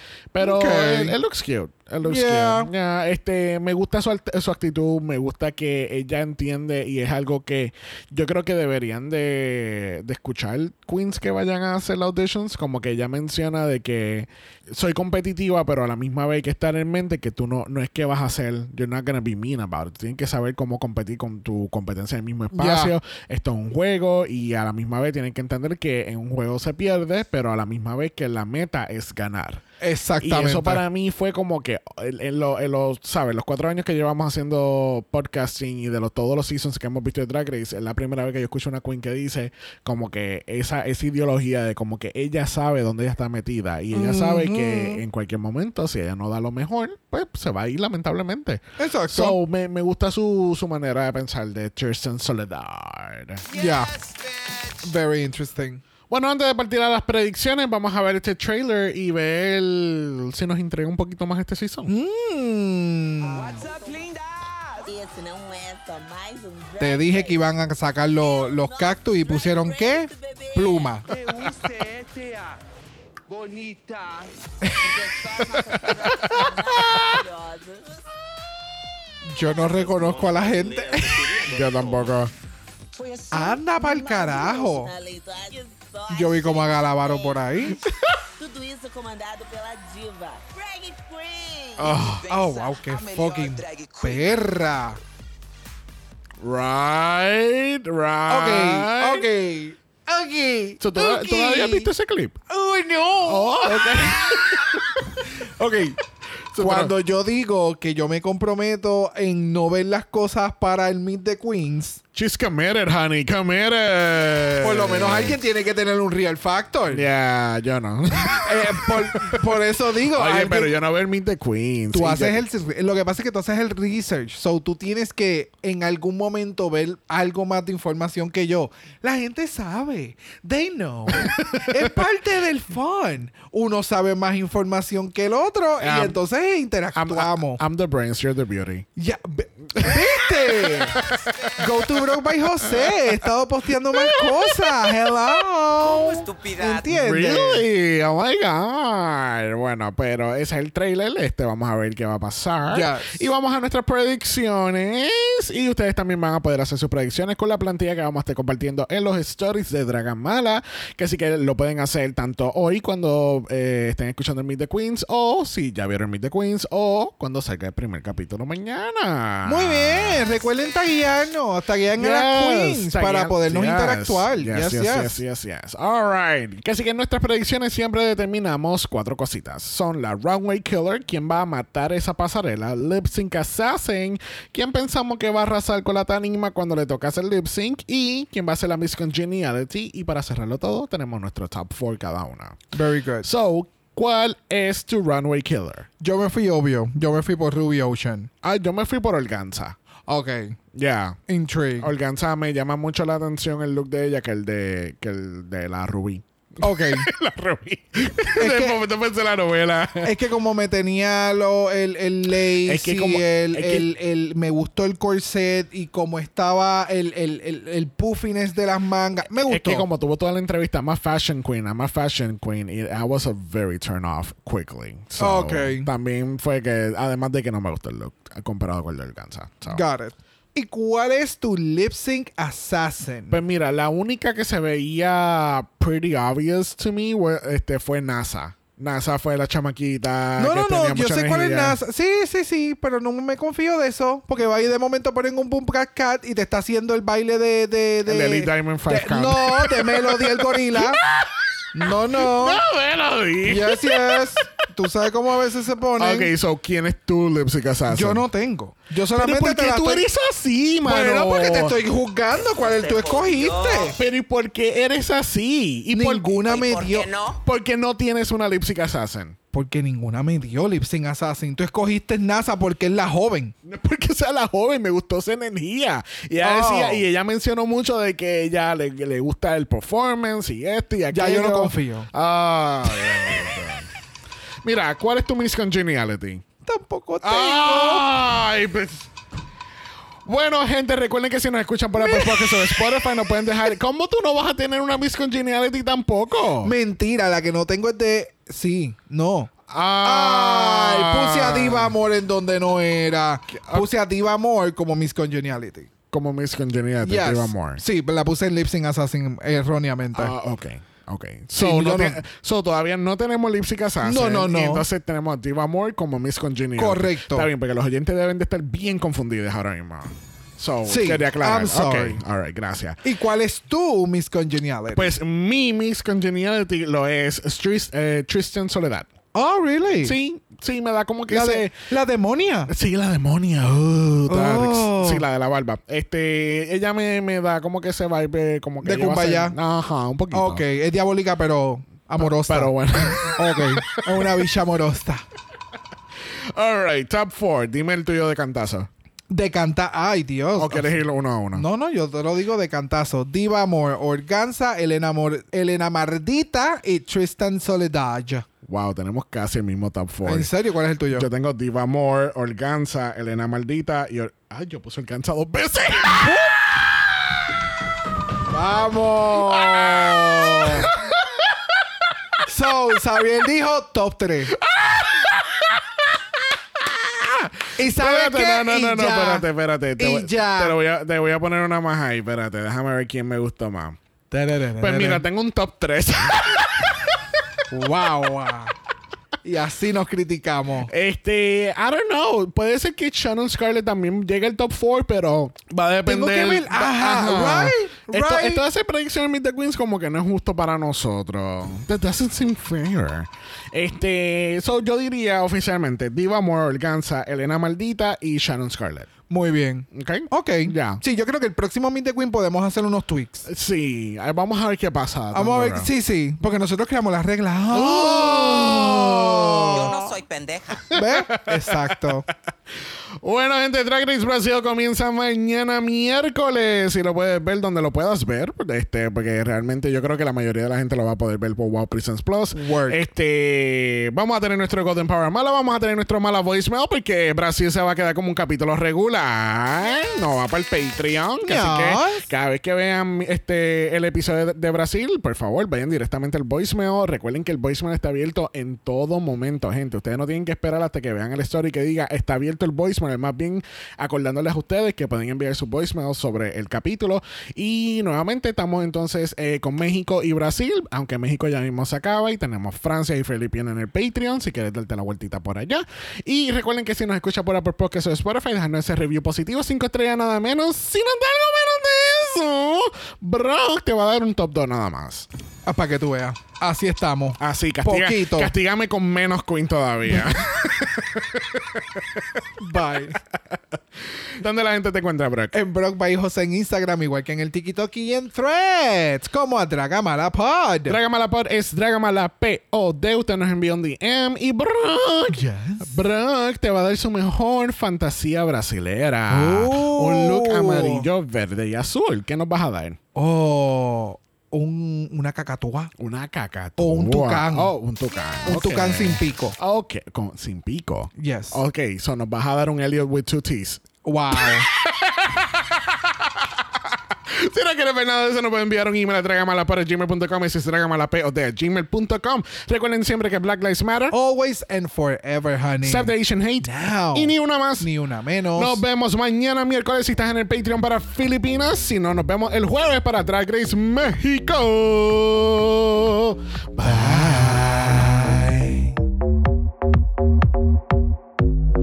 Pero Ok. it, it looks cute. It looks Yeah. cute. Yeah, este, me gusta su, act- su actitud, me gusta que ella entiende y es algo que yo creo que deberían de, de escuchar queens que vayan a hacer las auditions. Como que ella menciona de que soy competitiva, pero a la misma vez hay que estar en mente que tú no, no es que vas a ser, you're not gonna be mean about it. Tienes que saber cómo competir con tu competencia en el mismo espacio. Esto es un juego y a la misma vez tienen que entender que en un juego se pierde, pero a la misma vez que la meta es ganar. Y Exactamente. eso para mí fue como que en, en lo- en los, ¿sabes? Los cuatro años que llevamos haciendo podcasting y de los, todos los seasons que hemos visto de Drag Race, es la primera vez que yo escucho una queen que dice como que esa, esa ideología de como que ella sabe dónde ella está metida y ella sabe que en cualquier momento, si ella no da lo mejor, pues se va a ir lamentablemente. Exacto. So, me, me gusta su, su manera de pensar de Tristan Soledad. yeah. Very interesting. Bueno, antes de partir a las predicciones, vamos a ver este trailer y ver si nos entrega un poquito más este season. Hmm. é um Te dije que iban a sacar lo- los cactus y pusieron qué? Pluma. T-U-C-T-A. Bonita. Yo no reconozco a la gente. Yo tampoco. Anda pa'l carajo. Yo vi como a Galavaro por ahí. Tudo isso comandado pela diva. Drag Queen! Oh, wow, qué fucking perra. Right, right. Ok, ok. Ok. So, ¿toda- ok. ¿Todavía viste ese clip? ¡Uy, no! Oh, ok. Cuando yo digo que yo me comprometo en no ver las cosas para el Meet the Queens, She's committed, honey, committed. por lo menos alguien tiene que tener un real factor. Yeah, yo no. Eh, por, por eso digo. Oye, alguien- pero yo no veo el Meet the Queens. Tú Y haces yo- el, lo que pasa es que tú haces el research. So, tú tienes que en algún momento ver algo más de información que yo. La gente sabe. They know. es parte del fun. Uno sabe más información que el otro Um, y entonces I'm, interactuamos. I'm the brains, you're the beauty. Ya, ve- ¿Viste? Go to Broke by José. He estado posteando más cosas. Hello. Hello. Estupidez. Really? Oh my God. Bueno, pero ese es el trailer este. Vamos a ver qué va a pasar. Yes. Y vamos a nuestras predicciones. Y ustedes también van a poder hacer sus predicciones con la plantilla que vamos a estar compartiendo en los stories de Dragon Mala. Que sí que lo pueden hacer tanto hoy cuando eh, estén escuchando el Meet the Queens. O si ya vieron el Meet the Queens. O cuando salga el primer capítulo mañana. Muy bien, recuerden taguearnos, taguearnos a las Yes, queens tag- para podernos yes, interactuar. Yes, yes, yes, yes, yes. All right. Que así que en nuestras predicciones siempre determinamos cuatro cositas. Son la Runway Killer, quien va a matar esa pasarela, Lip Sync Assassin, quien pensamos que va a arrasar con la tarima cuando le toca hacer lip sync y quien va a hacer la Miss Congeniality. Y para cerrarlo todo, tenemos nuestro top 4 cada una. Very good. So, ¿cuál es tu Runway Killer? Yo me fui obvio, yo me fui por Ruby Ocean. Ah, yo me fui por Organza. Ok, Yeah. intrigue. Organza me llama mucho la atención el look de ella que el de, que el de la rubí. Ok, la rubí. De que- momento pensé en la novela. es que como me tenía lo, el, el lace Es que y como- el, es que- el- el- me gustó el corset y como estaba el, el, el, el puffiness de las mangas, me gustó. Es que como tuvo toda la entrevista, I'm a fashion queen, I'm a fashion queen, y I was a very turn off quickly. So, Ok. También fue que, además de que no me gustó el look comparado con el de Organza. So. Got it. ¿Y cuál es tu lip sync assassin? Pues mira, la única que se veía pretty obvious to me fue, este, fue NASA. NASA fue la chamaquita. No, Ah, que no, tenía no, yo mucha sé cuál es energía. NASA. Sí, sí, sí, pero no me confío de eso. Porque va y de momento ponen un boom cat cat y te está haciendo el baile de. de, de El de Elite Diamond Five de- Count. No, de Melody el gorila. No, no. No, Ah, lo vi. Yes, yes. Tú sabes cómo a veces se ponen. Ah, Ok, so, ¿quién es tu lipstick assassin? Yo no tengo. Yo solamente Pero ¿por te qué la tú estoy- eres así, mano? Ah, Bueno, porque te estoy juzgando cuál el tú Se escogiste. jodió. Pero ¿y por qué eres así? ¿Y por- Ninguna me ¿Por dio. qué no? Porque no tienes una lipstick assassin. Porque ninguna me dio Lip Sync Assassin. Tú escogiste NASA porque es la joven. No es Porque sea la joven, me gustó esa energía. Y ella, Oh. decía, y ella mencionó mucho de que ella le, le gusta el performance y esto y aquello. yo no confío. Ah, Dios mío. Mira, ¿cuál es tu Miss Congeniality? Tampoco tengo. Ah, Ay, pues. Bueno, gente, recuerden que si nos escuchan por Apple Podcasts o Spotify, nos pueden dejar. ¿Cómo tú no vas a tener una Miss Congeniality tampoco? Mentira, la que no tengo es de. Sí, no. Ay, Ay, puse a Diva Amor en donde no era. Puse a Diva Amor como Miss Congeniality. Como Miss Congeniality, Yes. Diva Moore. Sí, pero la puse en Lip Sync Assassin erróneamente. Ah, ok. Ok. So, yo no no- te- so, todavía no tenemos Lipsy Assassin. No, no, no. Y entonces tenemos a Diva Moore como Miss Congeniality. Correcto. Está bien, porque los oyentes deben de estar bien confundidos ahora mismo. So, Sí, quería aclarar. I'm sorry. Ok, all right, gracias. ¿Y cuál es tu Miss Congeniality? Pues mi Miss Congeniality lo es Tris- eh, Tristan Soledad. oh, really? Sí, sí, me da como que La, ese- de- la demonia. Sí, la demonia. Oh, Darks. Oh. Sí, la de la barba. Este, ella me, me da como que ese vibe eh, como que De ella va a ser- Kumbaya. Ajá, un poquito. Ok, es diabólica, pero amorosa. Pero bueno. Ok, es una bicha amorosa. All right, top four. Dime el tuyo de cantazo. De cantar. Ay, Dios. O quieres ir uno a uno. No, no, yo te lo digo de cantazo. Diva Amor, Organza, Elena, Mor- Elena Mardita y Tristan Soledad. Wow, tenemos casi el mismo top four. ¿En serio? ¿Cuál es el tuyo? Yo tengo Diva Moore, Organza, Elena Maldita y... Or- Ay, yo puse Organza dos veces. ¡Vamos! so, Xavier dijo top 3. ¿Y sabes Espérate, qué? no, no, Y no, no, ya. espérate, espérate. Te, Y voy, ya. Te, lo voy a, te voy a poner una más ahí, espérate. Déjame ver quién me gustó más. Pues mira, tengo un top 3. Wow, wow. Y así nos criticamos. este, I don't know. Puede ser que Shannon Scarlett también llegue al top 4, pero va a Tengo depender. que ver. Ajá, right, Esto, right. esto de hacer predicciones en Meet the Queens como que no es justo para nosotros. That doesn't seem fair. Este, so yo diría oficialmente Diva Moore, Organza, Elena Maldita y Shannon Scarlett. Muy bien. ¿Ok? Ok. Ya. Sí, yo creo que el próximo Meet the Queen podemos hacer unos tweaks. Sí, eh, vamos a ver qué pasa. Vamos a ver. Tamara. Sí, sí. Porque nosotros creamos las reglas. ¡Oh! Oh. Yo no soy pendeja. ¿Ves? Exacto. Bueno, gente, Drag Race Brasil comienza mañana miércoles. Y lo puedes ver donde lo puedas ver. Este, porque realmente yo creo que la mayoría de la gente lo va a poder ver por Wow Prisons Plus. Word. Este, vamos a tener nuestro Golden Power Mala, vamos a tener nuestro Mala Voicemail, porque Brasil se va a quedar como un capítulo regular. No va para el Patreon. que Así Yes. que cada vez que vean este, el episodio de, de Brasil, por favor, vayan directamente al voicemail. Recuerden que el voicemail está abierto en todo momento, gente. Ustedes no tienen que esperar hasta que vean el story que diga está abierto el voicemail. Más bien acordándoles a ustedes que pueden enviar su voicemail sobre el capítulo. Y nuevamente estamos entonces eh, con México y Brasil, aunque México ya mismo se acaba y tenemos Francia y Filipinas en el Patreon, si quieres darte la vueltita por allá. Y recuerden que si nos escucha por Apple Podcast o Spotify, dejarnos ese review positivo, 5 estrellas nada menos, si no da algo menos de eso, bro, te va a dar un top 2 nada más. Ah, para que tú veas. Así estamos. Así, castiga, Poquito. castígame con menos queen todavía. Bye. ¿Dónde la gente te encuentra, Brock? En Brock by José en Instagram, igual que en el TikTok y en Threads. Como a Dragamala Pod. Dragamala Pod es Dragamala P.O.D. Usted nos envía un DM y Brock, Brock te va a dar su mejor fantasía brasilera. Oh. Un look amarillo, verde y azul. ¿Qué nos vas a dar? o Oh, un, una cacatúa. Una cacatúa. O un tucán. Oh, un tucán. Un Ok. tucán sin pico. Ok, con- sin pico. Yes. Ok, so nos vas a dar un Elliot with two T's. Wow. Si no quieres ver nada de eso, nos puede enviar un email a dragamalap.gmail.com y si es dragamalap.gmail.com. Recuerden siempre que Black Lives Matter, Always and forever, honey. Save the Asian Hate Oh, Now. y ni una más. Ni una menos. Nos vemos mañana miércoles si estás en el Patreon para Filipinas. Si no, nos vemos el jueves para Drag Race México. Bye.